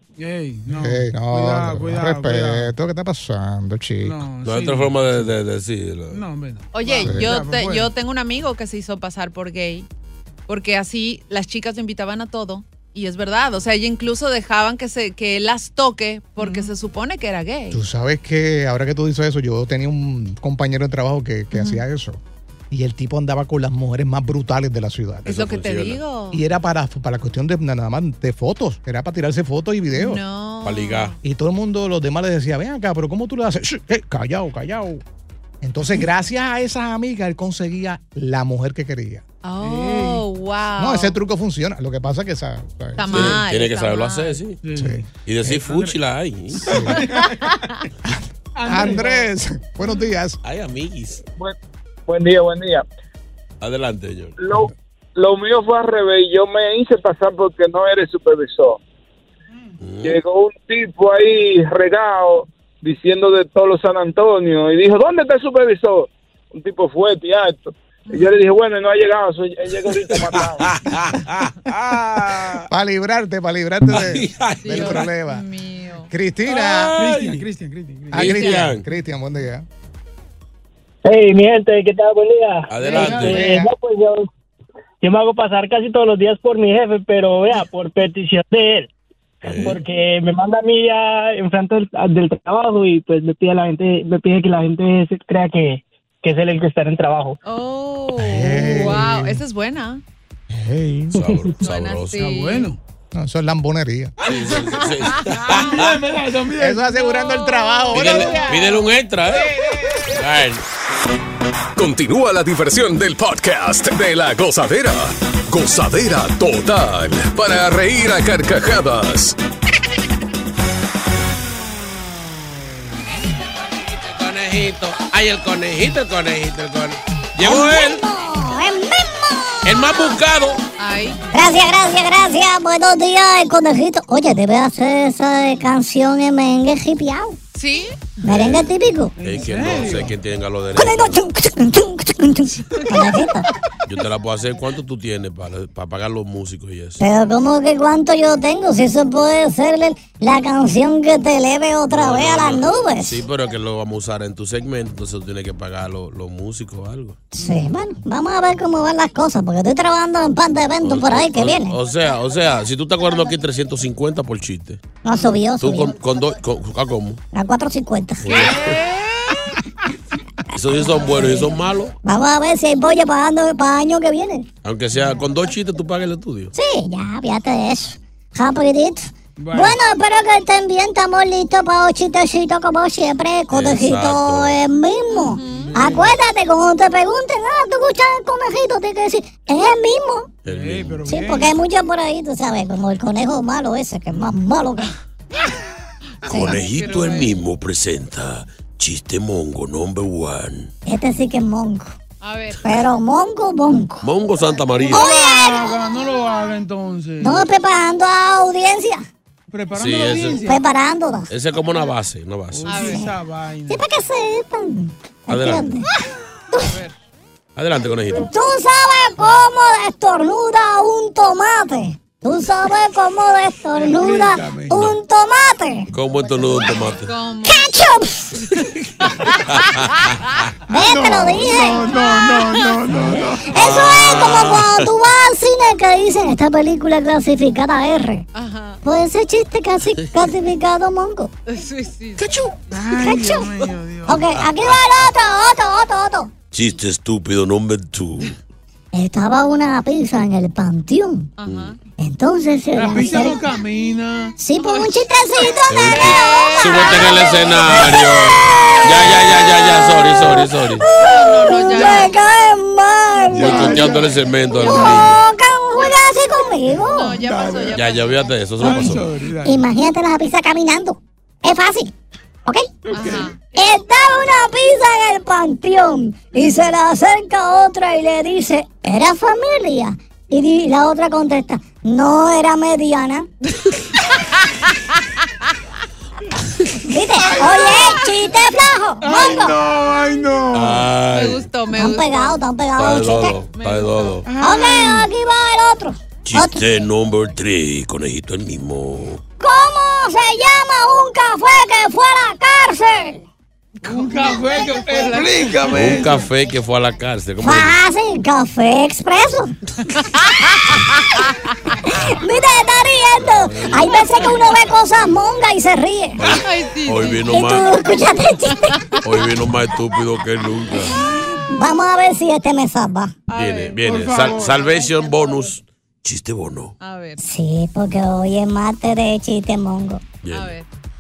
no. no, cuidado, respeto, ¿qué está pasando, chico? No hay otra forma de, de- de decirlo. No, hombre, no. Oye, Sí. yo, Ya, te- bueno. yo tengo un amigo que se hizo pasar por gay, porque así las chicas lo invitaban a todo. Y es verdad, o sea, ella incluso dejaban que, se, que él las toque porque se supone que era gay. Tú sabes que ahora que tú dices eso, yo tenía un compañero de trabajo que, que hacía eso. Y el tipo andaba con las mujeres más brutales de la ciudad. Es lo que te digo. Y era para, para cuestión de nada más de fotos. Era para tirarse fotos y videos. No. Para ligar. Y todo el mundo, los demás les decía, ven acá, pero ¿cómo tú le haces? "Shh, eh, callao, callao. Entonces, gracias a esas amigas, él conseguía la mujer que quería. Oh, wow. No, ese truco funciona. Lo que pasa es que esa, eh, Está Tiene, mal. tiene que está saberlo mal. hacer, sí. Y decir fuchi la hay. Andrés, buenos días. Hay amiguis. Buen día, buen día. Adelante, señor. Lo, lo mío fue al revés. Yo me hice pasar porque no era el supervisor. Llegó un tipo ahí regado diciendo de todos los San Antonio y dijo, ¿dónde está el supervisor? Un tipo fuerte y alto. Y yo le dije, bueno, no ha llegado, soy, él llegó ahorita matado. Para librarte, para librarte de- del problema. Cristina. Cristian, Cristian, Cristian. Ah, Cristian. Cristian, buen día. Hey, mi gente, ¿qué tal? Buen día. Adelante. Eh, no, pues yo, yo me hago pasar casi todos los días por mi jefe, pero vea, por petición de él. Porque me manda a mí ya enfrente del, ah, del trabajo y pues me pide, a la gente, me pide que la gente se crea que, que es él el que está en el trabajo. Oh, wow. Esa es buena. Hey. sabroso. sí. Está bueno. No, eso es lambonería. también. Eso asegurando el trabajo. Pídele, pídele un extra, ¿eh? Ay, Continúa la diversión del podcast de la gozadera. Gozadera total. Para reír a carcajadas. conejito. Ay, el conejito, el conejito, el conejito. Llegó él. El más buscado. Gracias, gracias, gracias. Buenos días, el conejito. Oye, debe hacer esa eh, canción en merengue hipiao. ¿Sí? Merengue típico. Es que no sé quién tenga los derechos. Yo te la puedo hacer. ¿Cuánto tú tienes para, para pagar los músicos y eso? Pero ¿cómo que cuánto yo tengo? Si eso puede ser el- la canción que te eleve otra vez a las nubes. Sí, pero que lo vamos a usar en tu segmento, entonces tú tienes que pagar lo- los músicos o algo. Sí, bueno, vamos a ver cómo van las cosas, porque estoy trabajando en un par de eventos por ahí que O- vienen. O sea, o sea, si tú te acuerdas aquí 350 por chiste. No, subió, Tú subió. con, con dos, con, ¿a cómo? A 4.50. Esos sí son buenos y son malos. Vamos a ver si hay pollo pagando para año que viene. Aunque sea con dos chistes, tú pagas el estudio. Sí, ya, fíjate de eso. Rapidito. Bueno. espero que estén bien. Estamos listos para un chistecito como siempre. Conejito Exacto. es mismo. Acuérdate, cuando te pregunten, ah, tú escuchas el conejito, tienes que decir, es el mismo. sí, porque hay muchos por ahí, tú sabes, como el conejo malo ese, que es más malo que. Conejito el mismo presenta Chiste Mongo number one. Este sí que es mongo. A ver. Pero mongo, mongo. Mongo Santa María. Ah, no lo haga entonces. Estamos preparando a audiencia. Preparando Sí, la eso- audiencia. Preparándola. Ese es como una base, una base. Esa vaina. Sí, para que sepan. Adelante. Adelante, conejito. Tú sabes cómo destornuda un tomate. Tú sabes cómo destornuda un tomate. ¿Cómo estornuda un tomate? ¡Ketchup! ¡Ve, te lo dije! No, no, no, no, no, no. Eso es como cuando tú vas al cine que dicen esta película clasificada R. Pues ese chiste casi clasificado mongo. Sí, sí. ¡Ketchup! ¡Ketchup! Ok, aquí va el otro, otro, otro, otro. Chiste estúpido number two. Estaba una pizza en el panteón. Entonces se La le pizza acerca- no camina. Sí, pues un chistecito, nene. Súbete en el escenario. Ya, ya, ya, ya, ya. Sorry, sorry, sorry. Me cae mal. Voy choteándole el cemento al niño. No, cabrón, juega así conmigo. Ya, ya, olvídate de eso. Eso no pasó. Imagínate la pizza caminando. Es fácil, ¿ok? Estaba una pizza en el panteón y se le acerca otra y le dice, ¿era familia? Y di- la otra contesta, no, era mediana. ¿Viste? Oye, chiste flojo. Ay, mongo. no, ay, no. Ay. Me gustó, me gustó. Están pegados, están Está de pegados. los dodo, chistes. está de dodo. Ok, aquí va el otro. Chiste number three, conejito el mismo. ¿Cómo se llama un café que fue a la cárcel? Un café que explícame. Un café que fue a la cárcel. ¿Cómo se- Fácil, café expreso. Mira, está riendo. Hay veces que uno ve cosas mongas y se ríe. Hoy vino Y tú más, escuchaste el chiste. hoy vino más estúpido que nunca. Vamos a ver si este me salva. Viene, viene. por Sal- favor. salvation bonus. Chiste bono. Sí, porque hoy es martes de chiste mongo. Viene.